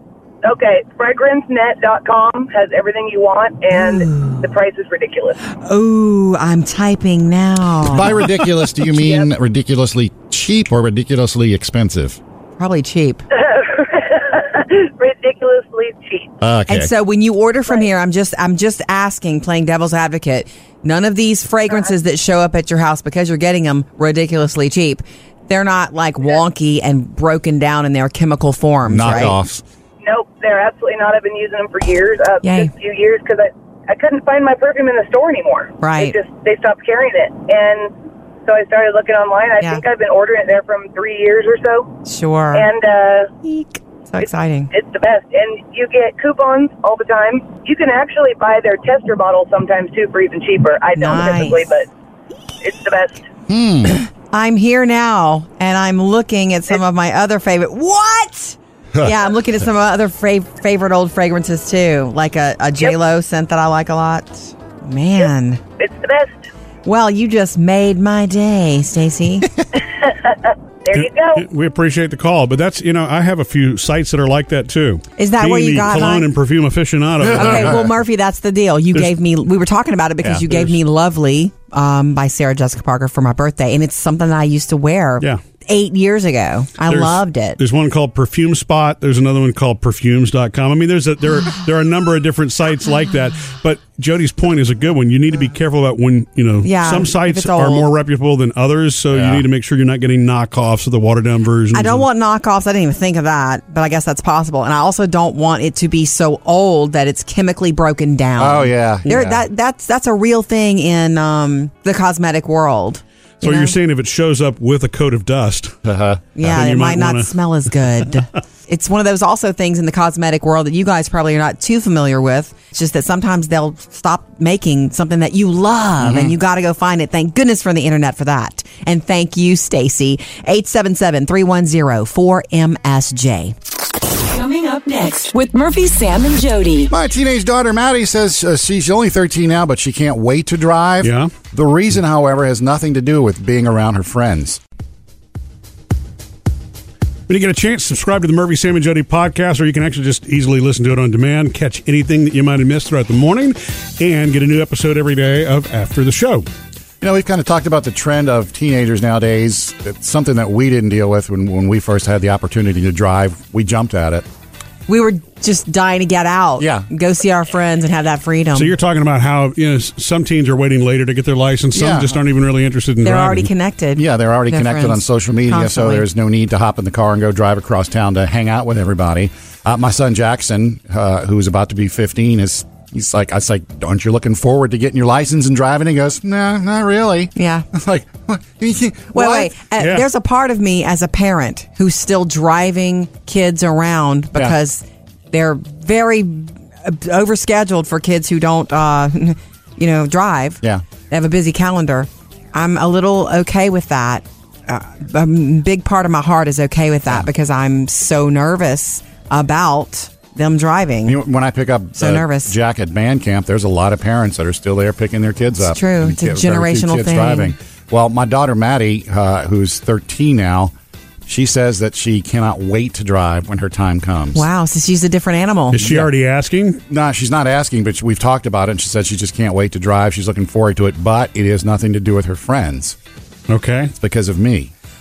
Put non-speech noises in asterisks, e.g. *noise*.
Okay, fragrancenet.com has everything you want, and the price is ridiculous. *laughs* Ooh, I'm typing now. By ridiculous, do you mean ridiculously cheap or ridiculously expensive? Probably cheap. Ridiculously cheap. Uh, okay. And so when you order from here, I'm just I'm just asking, playing devil's advocate. None of these fragrances that show up at your house because you're getting them ridiculously cheap. They're not like wonky and broken down in their chemical forms, right? Knockoffs. Nope, they're absolutely not. I've been using them for years, uh, Yay. just a few years, because I, I couldn't find my perfume in the store anymore. Right. They just they stopped carrying it, and so I started looking online. I Yeah. think I've been ordering it there from three years or so, Sure. and uh, Eek. so exciting. it's the best. And you get coupons all the time. You can actually buy their tester bottle sometimes too for even cheaper. I don't Nice. typically, but it's the best. I'm here now and I'm looking at some of my other favorite. What? yeah, I'm looking at some other fra- favorite old fragrances too, like a, a J-Lo scent that I like a lot. Man. It's the best. Well, you just made my day, Stacy. There you go. We appreciate the call, but that's you know I have a few sites that are like that too. Is that Being where you the got cologne mine? and perfume aficionado? Okay, well, Murphy, that's the deal. You There's- gave me, we were talking about it because Yeah, you gave me there's- Lovely um, by Sarah Jessica Parker for my birthday. And it's something that I used to wear Yeah. eight years ago. I There's- loved it. There's one called Perfume Spot. There's another one called perfumes.com. I mean, there's a, there are, there are a number of different sites like that. But Jody's point is a good one. You need to be careful about when, you know, Yeah, some if sites it's are old. more reputable than others. So Yeah. you need to make sure you're not getting knockoffs of the watered down versions. I don't and- want knockoffs. I didn't even think of that, but I guess that's possible. And I also don't want it to be so old that it's chemically broken down. Oh, yeah, There, yeah. That, that's, that's a real thing in um, the cosmetic world. So you know? you're saying if it shows up with a coat of dust, Uh-huh. Yeah, then you it might might not wanna- smell as *laughs* good. it's one of those also things in the cosmetic world that you guys probably are not too familiar with. It's just that sometimes they'll stop making something that you love Mm-hmm. and you got to go find it. Thank goodness for the internet for that. And thank you, Stacy. 877-310-4MSJ. Coming up next with Murphy, Sam, and Jody. My teenage daughter Maddie says uh, she's only 13 now, but she can't wait to drive. Yeah. The reason, however, has nothing to do with being around her friends. When you get a chance, subscribe to the Murphy, Sam, and Jody podcast, or you can actually just easily listen to it on demand. Catch anything that you might have missed throughout the morning and get a new episode every day of After the Show. You know, we've kind of talked about the trend of teenagers nowadays. It's something that we didn't deal with when, when we first had the opportunity to drive. We jumped at it. We were just dying to get out. Yeah. Go see our friends and have that freedom. So you're talking about how you know s- some teens are waiting later to get their license. Some Yeah. just aren't even really interested in They're driving. already connected. Yeah, they're already They're connected friends on social media, constantly. so there's no need to hop in the car and go drive across town to hang out with everybody. Uh, my son Jackson, uh, who's about to be 15, is he's like, I was like, aren't you looking forward to getting your license and driving? He goes, no, not really. *laughs* Yeah. I was like, what? You think- Wait, what? wait. Uh, Yeah. There's a part of me as a parent who's still driving kids around because they're very uh, overscheduled for kids who don't, uh, *laughs* you know, drive. Yeah. They have a busy calendar. I'm a little okay with that. Uh, a m- big part of my heart is okay with that because I'm so nervous about them driving. You know, when I pick up So nervous. Jack at band camp, there's a lot of parents that are still there picking their kids up. true. And It's a kids- there were two generational kids thing. Driving. Well, my daughter Maddie, uh, who's 13 now, she says that she cannot wait to drive when her time comes. Wow, so she's a different animal. Is she already asking? No, she's not asking, but we've talked about it. And she said she just can't wait to drive. She's looking forward to it, but it has nothing to do with her friends. Okay. It's because of me.